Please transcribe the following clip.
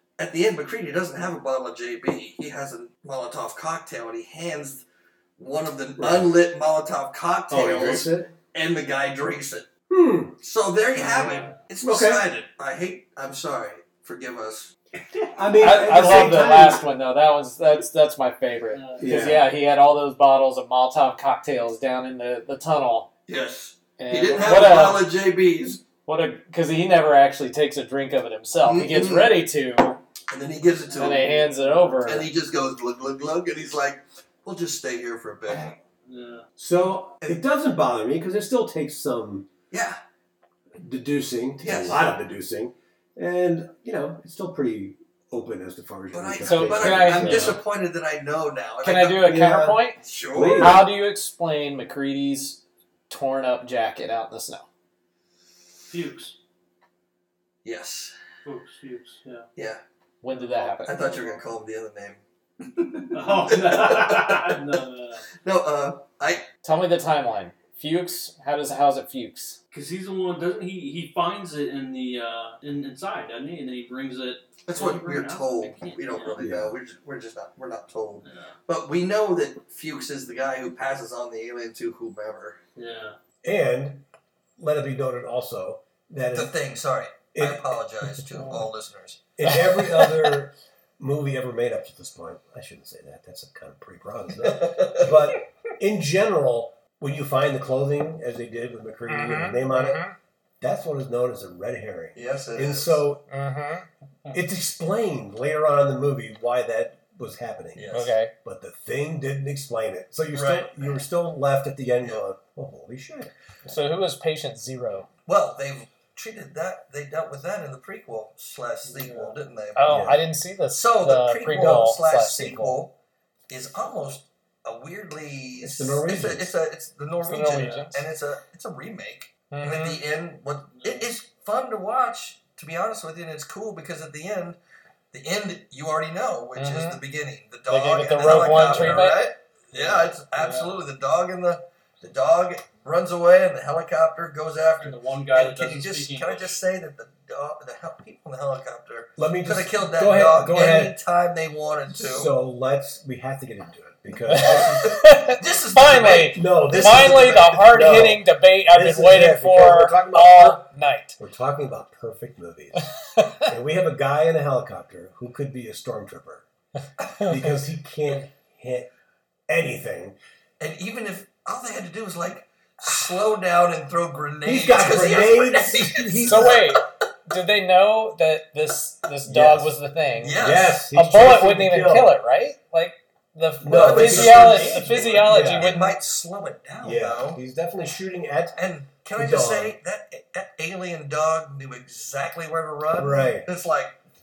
at the end, McCready doesn't have a bottle of JB. He has a Molotov cocktail and he hands one of the Right. unlit Molotov Oh, he drinks cocktails it? and the guy drinks it. Hmm. So there you have it. It's Okay. decided. I hate, I'm sorry. Forgive us. I mean, I, at I the love same the time- last one though. That one's that's that's my favorite. Uh, Because Yeah. yeah. he had all those bottles of Molotov cocktails down in the, the tunnel. Yes. And He didn't have what a a bottle of JB's what a because he never actually takes a drink of it himself. He gets Mm-mm. ready to, and then he gives it to and they him. hands it over. And he just goes glug, glug, glug. And he's like, we'll just stay here for a bit. Uh-huh. yeah. So it doesn't bother me because it still takes some Yeah. deducing, takes Yes. a lot of deducing, and you know it's still pretty open as to far as. But, your I, So, but interpretation can I, I- I'm goes. disappointed that I know now. Can I do a Yeah. counterpoint? Sure. Please. How do you explain McCready's torn up jacket out in the snow? Fuchs. Yes. Fuchs. Fuchs. Yeah. Yeah. When did that happen? I thought you were gonna call him the other name. Oh, no, no, no. No. Uh. I. Tell me the timeline. Fuchs. How does how's it Fuchs? Because he's the one. Doesn't he? He finds it in the uh, in inside, doesn't he? And then he brings it. That's what Well, we're I told. can't- We don't really yeah. know. We're just, we're just not. We're not told. Yeah. But we know that Fuchs is the guy who passes on the alien to whomever. Yeah. And let it be noted also that The in, thing. Sorry. I in, apologize to all listeners. in every other movie ever made up to this point, I shouldn't say that. That's kind of pretty broad, isn't it? but in general, when you find the clothing, as they did with McCready and his name on Mm-hmm. it, that's what is known as a red herring. yes. It And is. so Mm-hmm. It's explained later on in the movie why that was happening, Yes. Okay. but the thing didn't explain it. So you Right. still you were still left at the end going, "Oh, holy shit!" So who was patient zero? Well, they've treated that. They dealt with that in the prequel slash sequel, didn't they? Oh, Yeah. I didn't see this. uh, So the, prequel, slash, sequel. sequel is almost a weirdly It's the Norwegian. It's, a, it's a it's the Norwegian, Norwegians. and it's a it's a remake. And Mhm. at the end, what it is fun to watch. To be honest with you, and it's cool because at the end, the end you already know, which Mhm. is the beginning. The They dog gave it the and the Rogue One helicopter, treatment? right? Yeah, it's absolutely the dog and the the dog runs away and the helicopter goes after. And the one guy that and can doesn't you just speak can I English. just say that the dog, the hel- people in the helicopter Let me they could just have killed that go ahead. dog go any ahead. time they wanted to. So let's we have to get into it because this this is finally, is- no, this finally, is, the hard hitting debate I've This been is waiting it, because we're for talking about- all night. We're talking about perfect movies, and we have a guy in a helicopter who could be a stormtrooper because he can't hit anything. and even if all they had to do was like slow down and throw grenades. He's got 'cause he has grenades. grenades. He's- So wait, did they know that this this dog Yes. was the thing? Yeah. yes, a he's bullet chasing wouldn't the even kill. kill it, right? Like the, No, the but it's physiology, just- the physiology Yeah. it wouldn't. might slow it down Yeah, though. he's definitely shooting at And can I The just dog. say that that alien dog knew exactly where to run. right. It's like